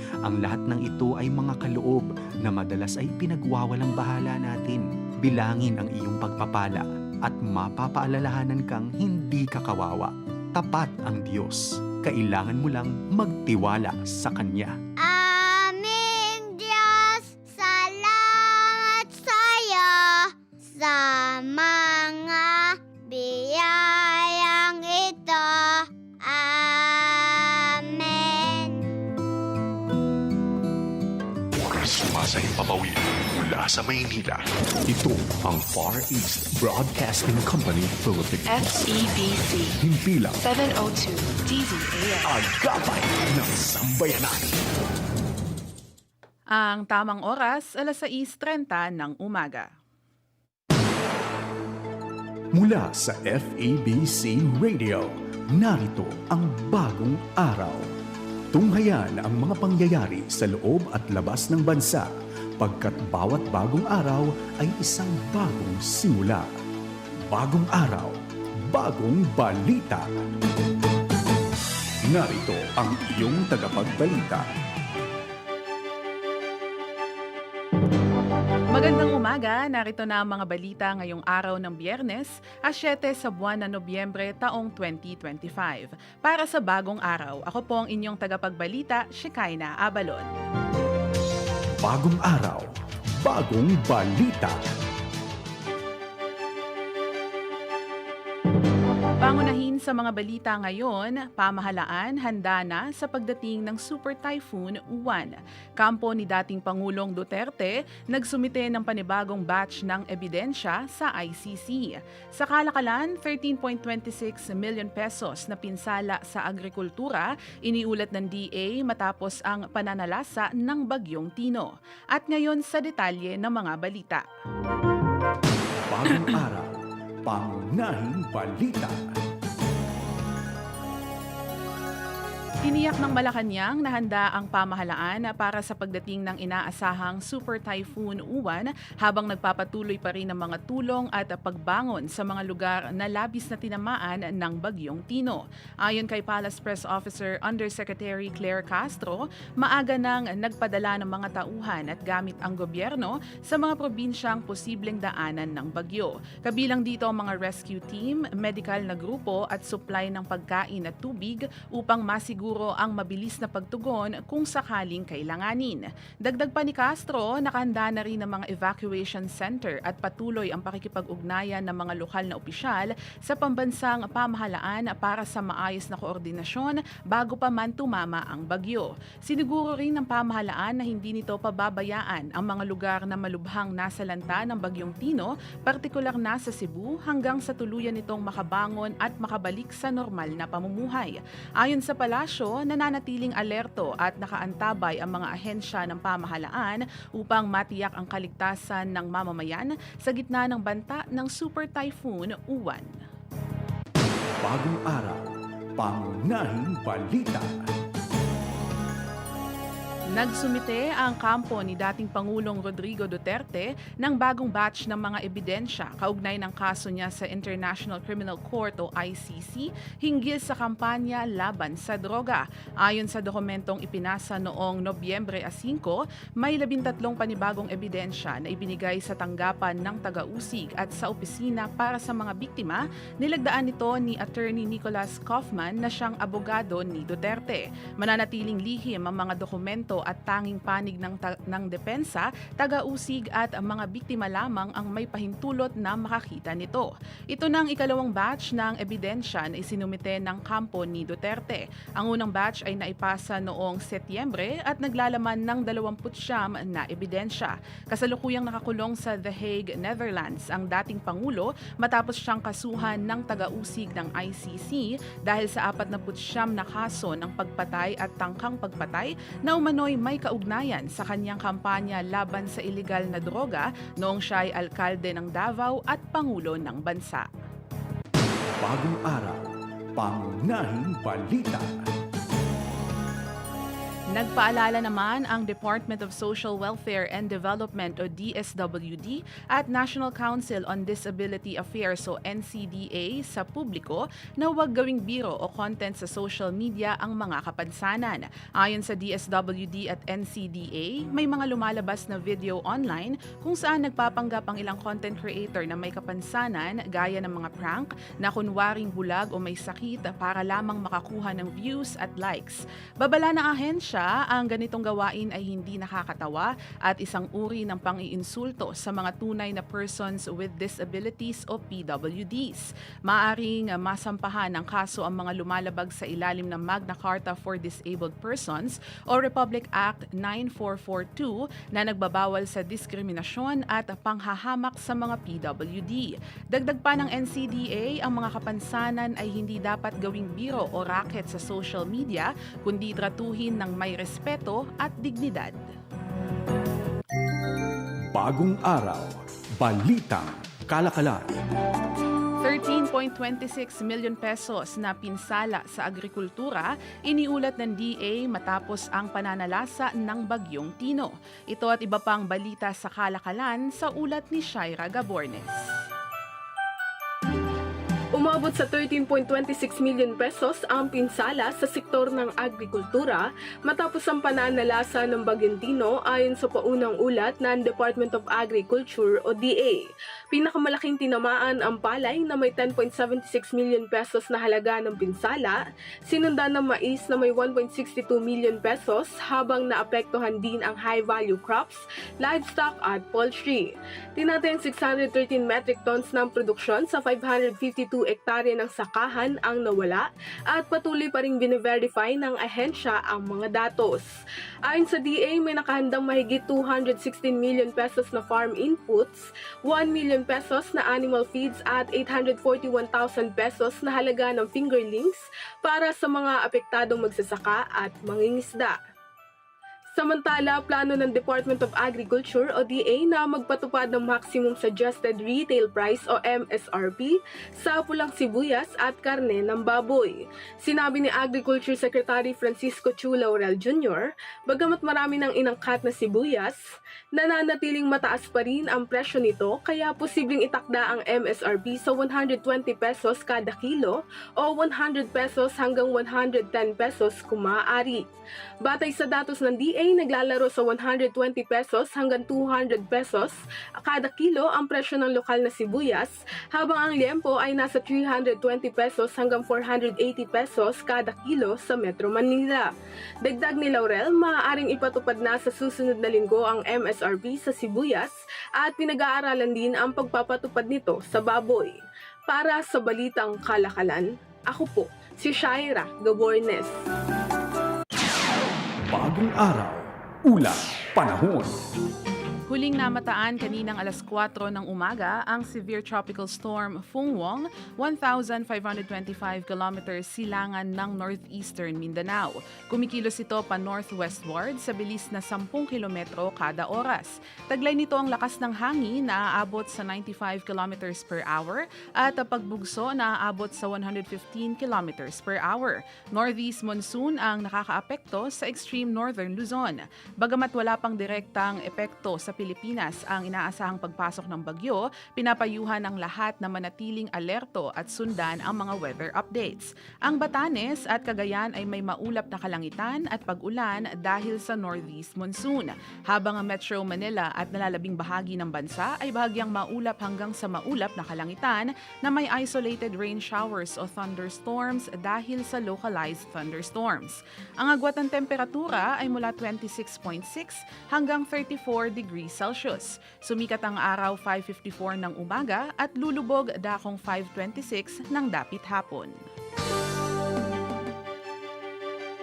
Ang lahat ng ito ay mga kaloob na madalas ay pinagwawalang bahala natin. Bilangin ang iyong pagpapala at mapapaalalahanan kang hindi ka kawawa. Tapat ang Diyos. Kailangan mo lang magtiwala sa Kanya. Aming Diyos, salamat sa mga mula sa Maynila. Ito ang Far East Broadcasting Company Philippines. FEBC Himpilang 702 DZAM. agapay ng sambayanan. Ang tamang oras, alas 6.30 ng umaga. Mula sa FEBC Radio, narito ang bagong araw. Tunghayan ang mga pangyayari sa loob at labas ng bansa pagkat bawat bagong araw ay isang bagong simula. Bagong araw, bagong balita. Narito ang iyong tagapagbalita. Magandang umaga, narito na ang mga balita ngayong araw ng biyernes, as 7 sa buwan ng Nobyembre taong 2025. Para sa bagong araw, ako po ang inyong tagapagbalita, Shekinah Abalon. Bagong araw, bagong balita. Sa mga balita ngayon, pamahalaan handa na sa pagdating ng Super Typhoon Uwan. Kampo ni dating Pangulong Duterte nagsumite ng panibagong batch ng ebidensya sa ICC. Sa kalakalan, 13.26 million pesos na pinsala sa agrikultura, iniulat ng DA matapos ang pananalasa ng Bagyong Tino. At ngayon sa detalye ng mga balita. Bagong araw, pangunahing balita. Tiniyak ng Malacanang na handa ang pamahalaan para sa pagdating ng inaasahang Super Typhoon Uwan habang nagpapatuloy pa rin ang mga tulong at pagbangon sa mga lugar na labis na tinamaan ng Bagyong Tino. Ayon kay Palace Press Officer Undersecretary Claire Castro, maaga nang nagpadala ng mga tauhan at gamit ang gobyerno sa mga probinsyang posibleng daanan ng bagyo. Kabilang dito ang mga rescue team, medical na grupo at supply ng pagkain at tubig upang masiguro ang mabilis na pagtugon kung sakaling kailanganin. Dagdag pa ni Castro, nakahanda na rin ang mga evacuation center at patuloy ang pakikipag-ugnayan ng mga lokal na opisyal sa pambansang pamahalaan para sa maayos na koordinasyon bago pa man tumama ang bagyo. Siniguro rin ng pamahalaan na hindi nito pababayaan ang mga lugar na malubhang nasa lanta ng bagyong Tino, partikular na sa Cebu hanggang sa tuluyan nitong makabangon at makabalik sa normal na pamumuhay. Ayon sa palasyo, nananatiling alerto at nakaantabay ang mga ahensya ng pamahalaan upang matiyak ang kaligtasan ng mamamayan sa gitna ng banta ng Super Typhoon Uwan. Bagong araw, pangunahing balita. Nagsumite ang kampo ni dating Pangulong Rodrigo Duterte ng bagong batch ng mga ebidensya kaugnay ng kaso niya sa International Criminal Court o ICC hinggil sa kampanya laban sa droga. Ayon sa dokumentong ipinasa noong Nobyembre 5, may labintatlong panibagong ebidensya na ibinigay sa tanggapan ng taga-usig at sa opisina para sa mga biktima. Nilagdaan nito ni Attorney Nicholas Kaufman na siyang abogado ni Duterte. Mananatiling lihim ang mga dokumento at tanging panig ng, ta- ng depensa, taga-usig at ang mga biktima lamang ang may pahintulot na makakita nito. Ito ng ikalawang batch ng ebidensya na isinumite ng kampo ni Duterte. Ang unang batch ay naipasa noong Setyembre at naglalaman ng 29 na ebidensya. Kasalukuyang nakakulong sa The Hague, Netherlands ang dating Pangulo matapos siyang kasuhan ng taga-usig ng ICC dahil sa 49 na kaso ng pagpatay at tangkang pagpatay na umano'y may kaugnayan sa kanyang kampanya laban sa ilegal na droga noong siya ay alkalde ng Davao at Pangulo ng bansa. Bagong araw, pangunahing balita. Nagpaalala naman ang Department of Social Welfare and Development o DSWD at National Council on Disability Affairs o NCDA sa publiko na huwag gawing biro o content sa social media ang mga kapansanan. Ayon sa DSWD at NCDA, may mga lumalabas na video online kung saan nagpapanggap ang ilang content creator na may kapansanan gaya ng mga prank na kunwaring bulag o may sakit para lamang makakuha ng views at likes. Babala ng ahensya, ang ganitong gawain ay hindi nakakatawa at isang uri ng pang-iinsulto sa mga tunay na persons with disabilities o PWDs. Maaring masampahan ng kaso ang mga lumalabag sa ilalim ng Magna Carta for Disabled Persons o Republic Act 9442 na nagbabawal sa diskriminasyon at panghahamak sa mga PWD. Dagdag pa ng NCDA, ang mga kapansanan ay hindi dapat gawing biro o racket sa social media, kundi tratuhin ng may respeto at dignidad. Bagong araw, balitang kalakalan. 13.26 million pesos na pinsala sa agrikultura iniulat ng DA matapos ang pananalasa ng bagyong Tino. Ito at iba pang balita sa kalakalan sa ulat ni Shaira Gabornes. Umabot sa 13.26 million pesos ang pinsala sa sektor ng agrikultura matapos ang pananalasa ng Bagyentino ayon sa paunang ulat ng Department of Agriculture o DA. Pinakamalaking tinamaan ang palay na may 10.76 million pesos na halaga ng pinsala, sinundan ng mais na may 1.62 million pesos habang naapektuhan din ang high-value crops, livestock at poultry. Tinatayang 613 metric tons ng produksyon sa 552 ektarya ng sakahan ang nawala at patuloy pa rin bine-verify ng ahensya ang mga datos. Ayon sa DA, may nakahandang mahigit 216 million pesos na farm inputs, 1 million pesos na animal feeds at 841,000 pesos na halaga ng fingerlings para sa mga apektadong magsasaka at mangingisda. Samantala, plano ng Department of Agriculture o DA na magpatupad ng Maximum Suggested Retail Price o MSRP sa pulang sibuyas at karne ng baboy. Sinabi ni Agriculture Secretary Francisco Chu Laurel Jr., bagamat marami ng inangkat na sibuyas, nananatiling mataas pa rin ang presyo nito kaya posibleng itakda ang MSRP sa 120 pesos kada kilo o 100 pesos hanggang 110 pesos kung maaari. Batay sa datos ng DA, naglalaro sa 120 pesos hanggang 200 pesos kada kilo ang presyo ng lokal na sibuyas, habang ang liempo ay nasa 320 pesos hanggang 480 pesos kada kilo sa Metro Manila. Dagdag ni Laurel, maaaring ipatupad na sa susunod na linggo ang MSRP sa sibuyas at pinag-aaralan din ang pagpapatupad nito sa baboy. Para sa Balitang Kalakalan, ako po, si Shaira Gabornes. Bagong araw, ulat, panahon. Huling namataan kaninang alas 4 ng umaga ang severe tropical storm Fungwong, 1,525 kilometers silangan ng northeastern Mindanao. Kumikilos ito pa northwestward sa bilis na 10 kilometro kada oras. Taglay nito ang lakas ng hangin na aabot sa 95 kilometers per hour at pagbugso na aabot sa 115 kilometers per hour. Northeast monsoon ang nakakaapekto sa extreme northern Luzon. Bagamat wala pang direktang epekto sa Pilipinas ang inaasahang pagpasok ng bagyo, pinapayuhan ng lahat na manatiling alerto at sundan ang mga weather updates. Ang Batanes at Cagayan ay may maulap na kalangitan at pag-ulan dahil sa northeast monsoon, habang ang Metro Manila at nalalabing bahagi ng bansa ay bahagyang maulap hanggang sa maulap na kalangitan na may isolated rain showers o thunderstorms dahil sa localized thunderstorms. Ang agwat ng temperatura ay mula 26.6 hanggang 34 degrees Celsius. Sumikat ang araw 5.54 ng umaga at lulubog dakong 5.26 ng dapit hapon.